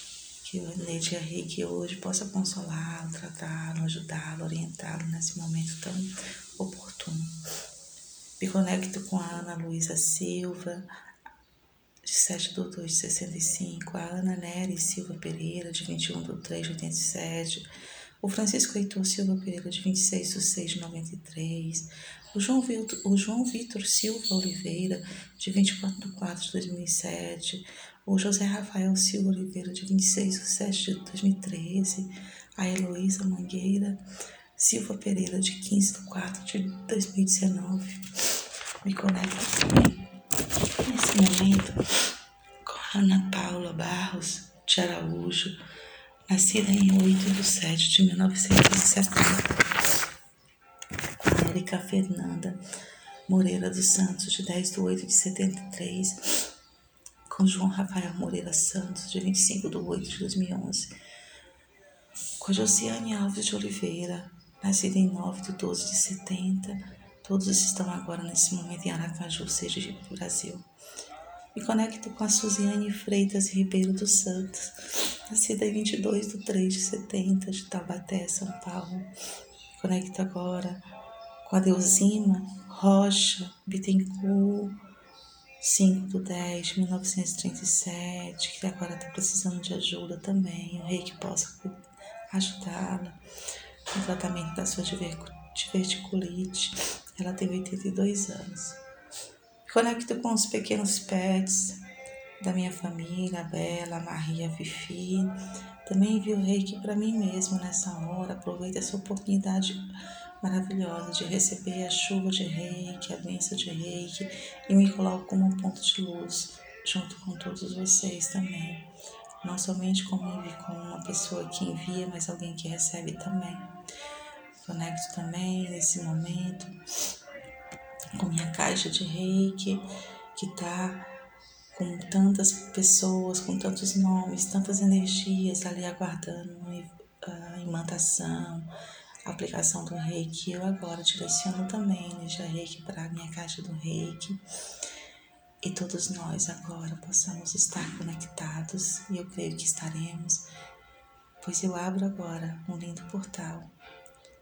que a energia reiki hoje possa consolá-lo, tratá-lo, ajudá-lo, orientá-lo nesse momento tão oportuno. Me conecto com a Ana Luísa Silva, de 7 de 2 de 65, a Ana Nery Silva Pereira, de 21 de 3 de 87, o Francisco Heitor Silva Pereira, de 26 de 6 de 93, o João, Vitor, o João Vitor Silva Oliveira, de 24 de 4 de 2007, o José Rafael Silva Oliveira, de 26 de 7 de 2013, a Heloísa Mangueira Silva Pereira, de 15 de 4 de 2019. Me conecto nesse momento, com a Ana Paula Barros de Araújo, nascida em 8 de 7 de 1970, com a Erika Fernanda Moreira dos Santos, de 10 de 8 de 73, com João Rafael Moreira Santos, de 25 de 8 de 2011, com Josiane Alves de Oliveira, nascida em 9 de 12 de 70, todos estão agora nesse momento em Aracaju, Sergipe, Brasil. Me conecto com a Suziane Freitas Ribeiro dos Santos, nascida em 22 de 3 de 70, de Taubaté, São Paulo. Me conecto agora com a Deusima Rocha Bittencourt, 5 de 10 de 1937, que agora está precisando de ajuda também. O rei que possa ajudá-la no tratamento da sua diverticulite. Ela tem 82 anos. Conecto com os pequenos pets da minha família, a Bela, a Maria, a Fifi. Também envio reiki para mim mesmo nessa hora. Aproveito essa oportunidade maravilhosa de receber a chuva de reiki, a bênção de reiki e me coloco como um ponto de luz junto com todos vocês também. Não somente como, como uma pessoa que envia, mas alguém que recebe também. Conecto também nesse momento com minha caixa de reiki, que está com tantas pessoas, com tantos nomes, tantas energias ali aguardando a imantação, a aplicação do reiki. Eu agora direciono também energia reiki para a minha caixa do reiki. E todos nós agora possamos estar conectados, e eu creio que estaremos, pois eu abro agora um lindo portal.